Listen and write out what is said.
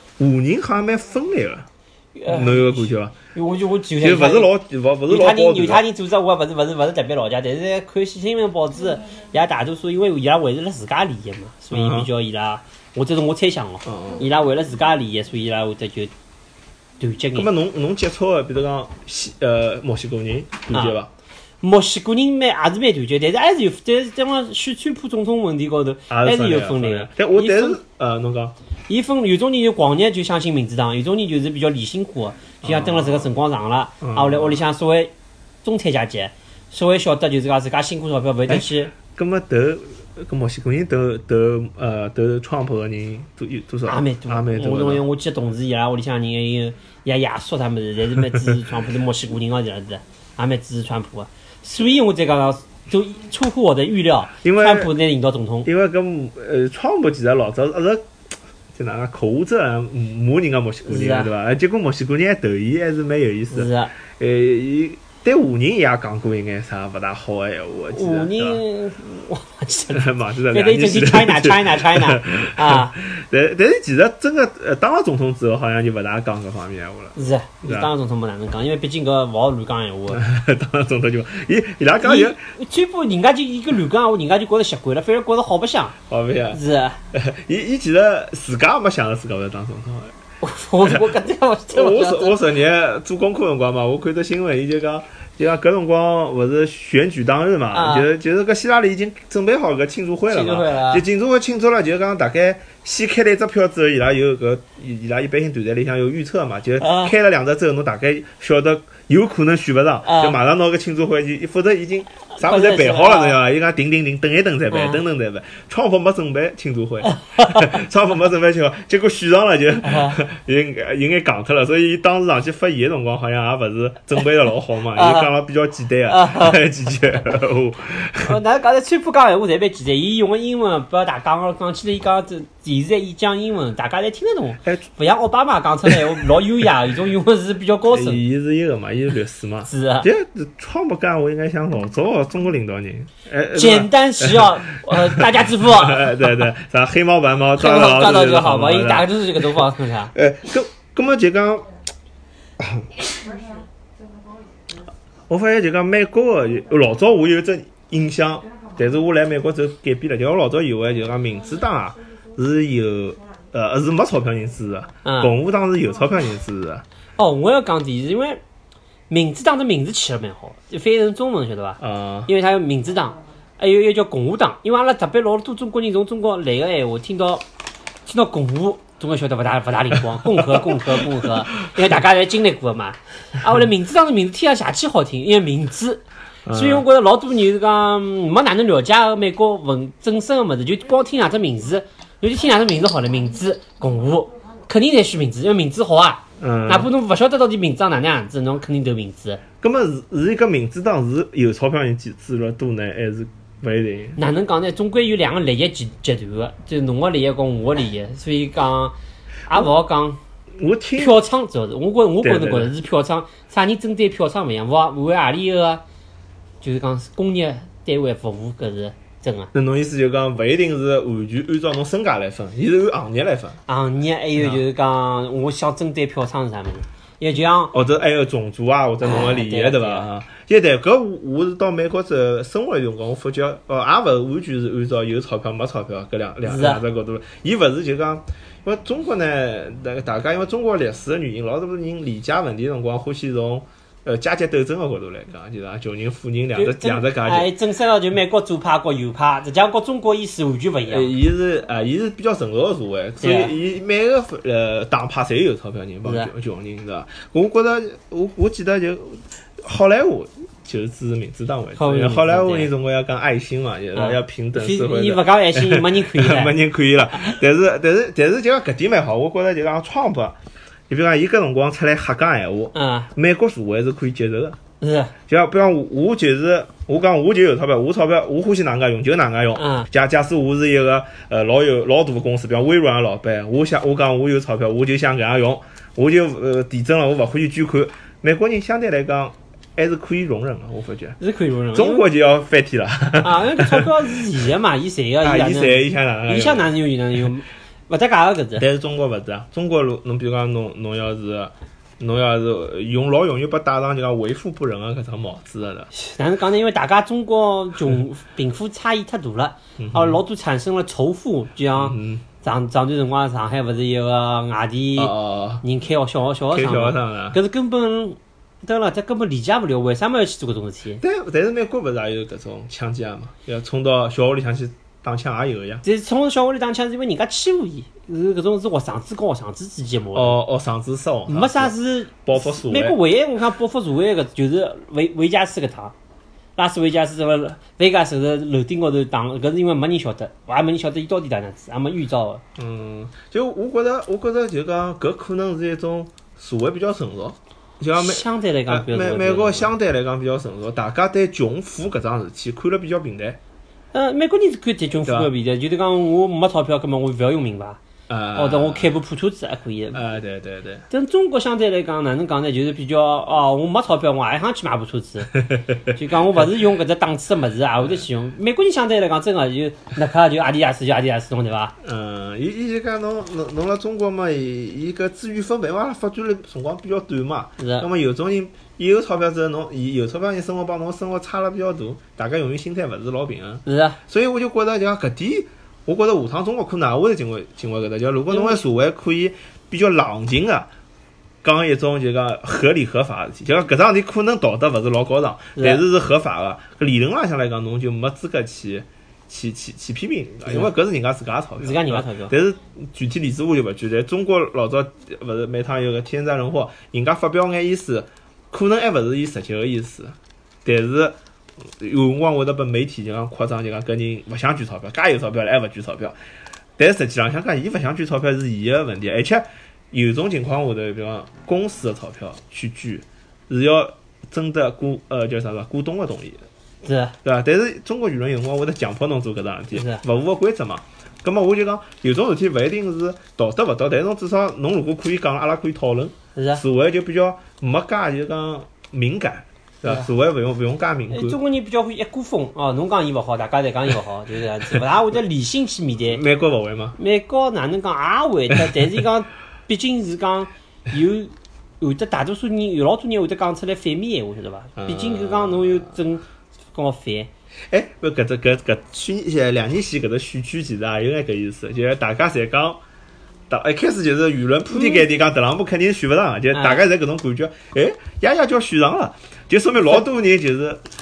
华人好像蛮分裂个，呃侬有个感觉伐？我就我就就勿是老勿勿是犹老太包人，犹太团的。人组织我也勿是勿是勿是特别了解，但是看新闻报纸，伊拉大多数因为伊拉为了自家利益嘛，所以比较伊拉，我这是我猜想哦，嗯嗯。伊拉为了自家利益，所以伊拉会得就团结那么眼。侬侬接触个，比如讲西呃墨西哥人团结伐？墨西哥人蛮也是蛮团结，但是还是有，但是但讲选川普总统问题高头啊还也是分有裂分裂的的。。但我伊但分是呃侬讲伊分有种人就狂热就相信民主党，有种人就是比较理性化的，就像蹲了这个辰光长了，嗯啊，后来屋里向稍微中产阶级，稍微晓得就是讲自家辛苦钞票勿会得去。葛么投搿墨西哥人投投呃投川普个人多有多少？也蛮多，也蛮多的。我同学我记得同事伊拉屋里向人还有爷爷叔他们是，侪是蛮支持川普的，墨西哥人啊这样子，也蛮支持川普的。所以我才讲讲，就出乎我的预料，因为川普能赢到总统。因为搿呃，川普其实老早一直就哪能口无遮拦骂人家墨西哥是啊人，对伐？结果墨西哥人还投伊，还是蛮有意思是的。啊，呃，伊对华人伊也讲过一眼啥勿大好个闲话，我记五得对人我忘记了，伐？忘记了，反两正就年是前 China China China 啊，但但是其实真个呃，当了总统之后，好像就勿大讲搿方面闲话了。是啊，是啊当然总统没哪能讲，因为毕竟搿勿好乱讲闲话。当了总统就伊伊拉 讲就伊川普人家就一个乱讲闲话，人家就觉着习惯了，反而觉着好白相。好不呀？是 啊，伊伊其实自家也没想着自家会当总统的。我我我搿这个我这个 我我 昨我昨日做功课辰光嘛，我看到新闻，伊就讲，就讲搿辰光勿是选举当日嘛，啊就是就是搿希拉里已经准备好搿庆祝会了庆祝会嘛，了就庆祝会庆祝了，就是讲大概先开了一只票之后，伊拉有搿伊伊拉一般性团队里向有预测嘛，就是啊开了两只之后，侬大概晓得有可能选勿上，啊就马上拿搿庆祝会就，否则已经啥物事搞定办好了，了侬晓得伐？伊讲停停停，等一等再啊办，等等再办。川普没准备庆祝 会，川普没准备庆祝，结果选上了就。啊有眼有眼戆脱了，所以伊当时上去发言的辰光，好像也勿是准备得老好嘛， 啊伊讲了比较简单 啊个几 句哎闲话。哦，哪能讲呢？川普讲闲话侪蛮简单，伊用个英文拨大家讲讲起来，伊讲这现在伊讲英文，大家侪听得懂，哎，勿像奥巴马讲出来闲话老优 雅，伊种用的是比较高深。伊伊是一个嘛，伊是律师嘛。是啊，这川普讲话应该像老早的中国领导人，哎，哎是吧简单实要，呃，大家致富，哎对对，啥黑猫白猫 黑抓 猫抓到到老鼠就好嘛，对伊吧大概就是搿种方式噻。哎，搿搿么就讲，我发现就讲美国个老早我有只印象，但是我来美国之后改变了。就我老早以为就讲民主党啊是有呃是没钞票人支持的，嗯，共和党是有钞票人啊支持的。哦，我要讲点是因为民主党的名字起得蛮好，就翻译成中文晓得伐？啊因为它有民主党，还有一个叫共和党。因为阿拉特别老多中国人从中国来个闲话，听到听到共和，总归晓得勿大勿大灵光，共和共和共和，因为大家侪经历过嘛。啊，后来民主党的名字听上邪气好听，因为民主。所以我觉着老多人是讲没哪能了解美国文正身个物事，就光听两只名字，尤其听两只名字好了，民主、共和，肯定侪选民主，因为民主好啊。嗯哪，怕侬勿晓得到底民主党哪能样子，侬肯定投民主。葛么是是一个民主党是有钞票人支支持了多呢，还是勿一定？哪能讲呢？总归有两个利益集集团个，就是侬个利益跟我个利益，所以讲也勿好讲我听票仓主要是，我觉我个人对对觉着是票仓，啥人针对票仓勿一样，勿好为何里个就是讲工业单位服务搿是真个，那侬意思就讲，勿一定是完全按照侬身价来分，伊是按行业来分，啊行业还嗯有就是讲我想针对票仓是啥物事，因为就像或者还有哦种族啊，或者侬个利益哦哎对对伐？对啊，也对，搿我我是到美国之后生活一段辰光，我发觉哦，也勿完全是按照有钞票没钞票搿两两是啊两只角度，伊勿是就讲。因为中国呢，大大家因为中国历史的原因，老多人理解问题的辰光，欢喜从呃阶级斗争的角度来讲，就是啊穷人富人两就只真两只阶级哎，。正式了就美国左派和右派，实际上和中国意思完全勿一呃，样。伊是啊，伊是比较成熟个社会，所对啊以伊每个呃党派侪有钞票人帮是啊穷穷人，是伐？我觉着我我记得就好莱坞就是支持民主党为好主，莱坞因为好莱坞对人总归要讲爱心嘛，就是啊要平等伊社会伊的勿。讲爱心，没人看伊 没唻。人看伊了，但是但是但是就讲搿点蛮好，我觉着就讲川普，你比如讲伊搿辰光出来瞎讲闲话，嗯，美国社会是可以接受个。是，就像比方我我就是我讲我就有钞票，我钞票我欢喜哪能介用就哪能介用。嗯假假使我是一个呃老有老大的公司，比方微软的老板，我想我讲我有钞票，我就想搿样用，我就呃提振了，我勿欢喜捐款。美国人相对来讲还是可以容忍的，我发觉。是可以容忍的。中国就要翻天了，因为啊，因为搿钞票是伊个嘛，伊赚个，啊，嗯伊哪伊能？赚伊想哪能用伊想？哪能用伊哪能用？勿搭界个搿只。但是中国勿是啊，中国如侬比如讲侬侬要是侬要是用老容易被戴上就讲为富不仁的搿种帽子了，哪能讲呢？因为大家中国穷贫富差异太大了，啊，老多产生了仇富。就像嗯，上上段辰光上海勿是有个外地哦，人开学小学小开学小学生嘛，生了。搿是根本，对了，这根本理解勿了为啥么要去做搿种事体。但但是美国勿是也有搿种枪击案嘛，要冲到小学里向去打枪也有呀。这从小屋里打枪是因为人家欺负伊，是搿种是学生子跟学生子之间的磨合，哦哦，上子失望，没啥是报复社美会国。唯一我看报复社会的搿就是维维加斯搿趟，拉斯维加斯什么维加斯的楼顶高头打，搿是因为没人晓得，也没人晓得伊到底哪能子，也没预兆的。嗯，就我觉着，我觉着就讲搿可能是一种社会比较成熟，就讲美相对来呃讲，比较美多美国，相对来讲比较成熟，大家对穷富搿桩事体看了比较平淡。呃，美国人是看这种富贵比的，就是讲我没钞票，葛末我勿要用名牌，呃，或者哦我开部破车子也可以的。呃，对对对，但中国相对来讲，哪能讲呢？就是比较哦，我没钞票，我也想去买部车子。就讲我勿是用搿只档次的物事，也会得去用。美国人相对来讲，真个就耐克就阿迪达斯就阿迪达斯，懂对伐？嗯，伊伊就讲侬侬侬辣中国嘛，伊伊搿资源分配嘛，发展了辰光比较短嘛。是那么有种人，伊有钞票之后，侬伊有钞票人生活帮侬生活差了比较大，大家永远心态勿是老平衡。是啊，所以我就觉着就讲搿点，我觉着下趟中国可能也会是进会进会搿搭，就如果侬个社会可以比较冷静个。讲一种就讲合理合法的事体，就讲搿桩事体可能道德勿是老高尚，是但是是合法个。搿理论浪向来讲，侬就没资格去去去去批评人家，因为搿是人家自家的钞票。自家人家钞票但是具体例子我就勿举例。中国老早勿是每趟有个天灾人祸，人家发表眼意思，可能还勿是伊实际个意思，但是有辰光会得被媒体就讲夸张，就讲搿人勿想捐钞票，介有钞票了还勿捐钞票。但实际浪向讲，伊勿想捐钞票是伊个问题，而且有种情况下头，比方公司的钞票去捐，是要征得股呃叫啥个股东的同意的。是啊对伐？但是中国舆论有辰光会得强迫侬做搿桩事体是，勿符合规则嘛。葛末我就讲，有种事体勿一定是道德勿道，但是侬至少侬如果可以讲，阿拉可以讨论，是啊。社会就比较没介就讲敏感，对伐？是啊社会勿用勿用介敏哎，感。中国人比较会一股风哦，侬讲伊勿好，大家侪讲伊勿好， 就是这样子，勿大会得理性去面对。美国勿会嘛？美国哪能讲也会得，但是伊讲，毕竟是讲有有的大多数人有老多人会得讲出来反面闲话，晓得伐？嗯毕竟搿讲侬有正跟反，哎，勿搿只搿搿去两年前搿只选举其实也有眼搿意思，就是大家侪讲。大一开始就是舆论铺天盖地讲特朗普肯定选勿上，就嗯大家侪搿种感觉，哎，爷爷叫选上了，就说明老多人就是